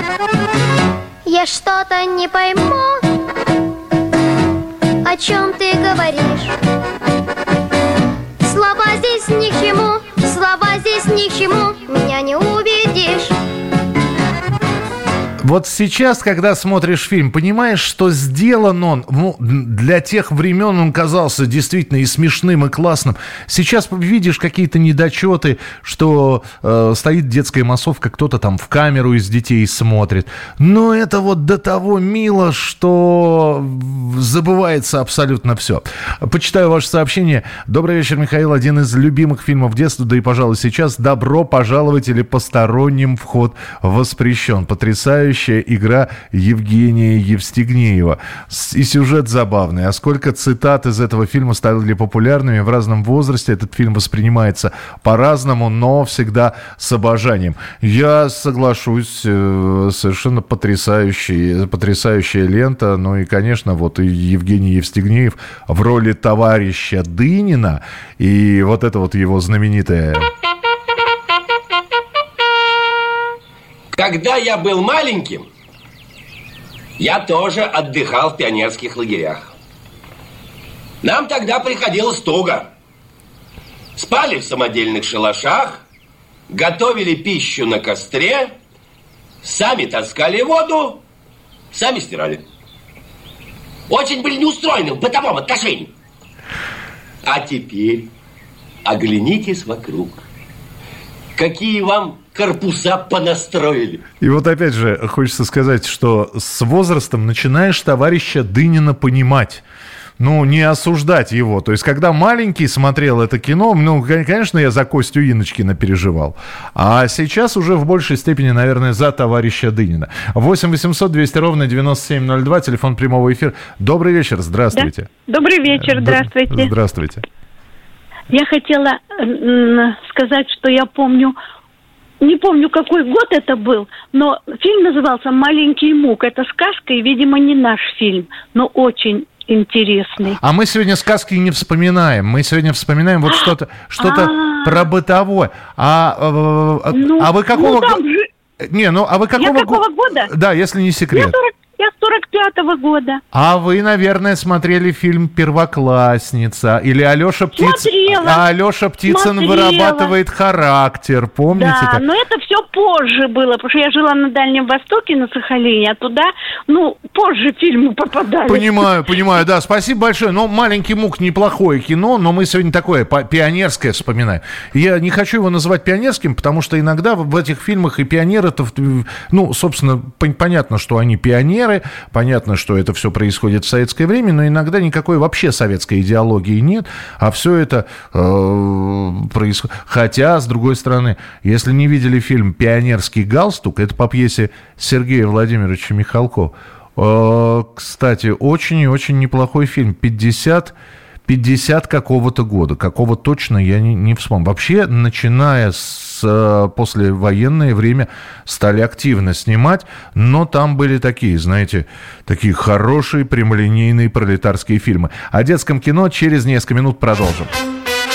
Я что-то не пойму о чем ты говоришь? Слова здесь ни к чему, слова здесь ни к чему, меня не убедишь. Вот сейчас, когда смотришь фильм, понимаешь, что сделан он, ну, для тех времен он казался действительно и смешным, и классным. Сейчас видишь какие-то недочеты, что э, стоит детская массовка, кто-то там в камеру из детей смотрит. Но это вот до того мило, что забывается абсолютно все. Почитаю ваше сообщение. Добрый вечер, Михаил. Один из любимых фильмов детства, да и, пожалуй, сейчас «Добро пожаловать» или «Посторонним вход воспрещен». Потрясающе потрясающая игра Евгения Евстигнеева. И сюжет забавный. А сколько цитат из этого фильма стали популярными в разном возрасте. Этот фильм воспринимается по-разному, но всегда с обожанием. Я соглашусь, э, совершенно потрясающая, потрясающая лента. Ну и, конечно, вот и Евгений Евстигнеев в роли товарища Дынина. И вот это вот его знаменитая Когда я был маленьким, я тоже отдыхал в пионерских лагерях. Нам тогда приходилось туго. Спали в самодельных шалашах, готовили пищу на костре, сами таскали воду, сами стирали. Очень были неустроены в бытовом отношении. А теперь оглянитесь вокруг. Какие вам корпуса понастроили. И вот опять же, хочется сказать, что с возрастом начинаешь товарища Дынина понимать ну, не осуждать его. То есть, когда маленький смотрел это кино, ну, конечно, я за Костю Иночкина переживал. А сейчас уже в большей степени, наверное, за товарища Дынина. 8 800 200 ровно 9702, телефон прямого эфира. Добрый вечер, здравствуйте. Да? Добрый вечер, здравствуйте. Здравствуйте. Я хотела сказать, что я помню не помню, какой год это был, но фильм назывался «Маленький мук». Это сказка и, видимо, не наш фильм, но очень интересный. А мы сегодня сказки не вспоминаем. Мы сегодня вспоминаем вот что-то что-то А. про бытовое. А, э, Ну, а вы какого ну, там го- же- Не, ну а вы какого, Я какого го- года? Да, если не секрет. 40, я 45-го года. А вы, наверное, смотрели фильм «Первоклассница» или Алеша Птицын. Смотрела. А Алеша Птицын Смотрела. вырабатывает характер, помните? Да, так? но это все позже было, потому что я жила на Дальнем Востоке, на Сахалине, а туда, ну, позже фильмы попадали. Понимаю, понимаю, да, спасибо большое. Но «Маленький мук» неплохое кино, но мы сегодня такое пионерское вспоминаем. Я не хочу его называть пионерским, потому что иногда в этих фильмах и пионеры-то, в- ну, собственно, пон- понятно, что они пионеры, понятно, что это все происходит в советское время, но иногда никакой вообще советской идеологии нет, а все это происходит. Хотя, с другой стороны, если не видели фильм «Пионерский галстук», это по пьесе Сергея Владимировича Михалкова, Э, Кстати, очень и очень неплохой фильм. 50, 50 какого-то года. Какого точно я не, не вспомню. Вообще, начиная с э, послевоенное время стали активно снимать, но там были такие, знаете, такие хорошие прямолинейные пролетарские фильмы. О детском кино через несколько минут продолжим.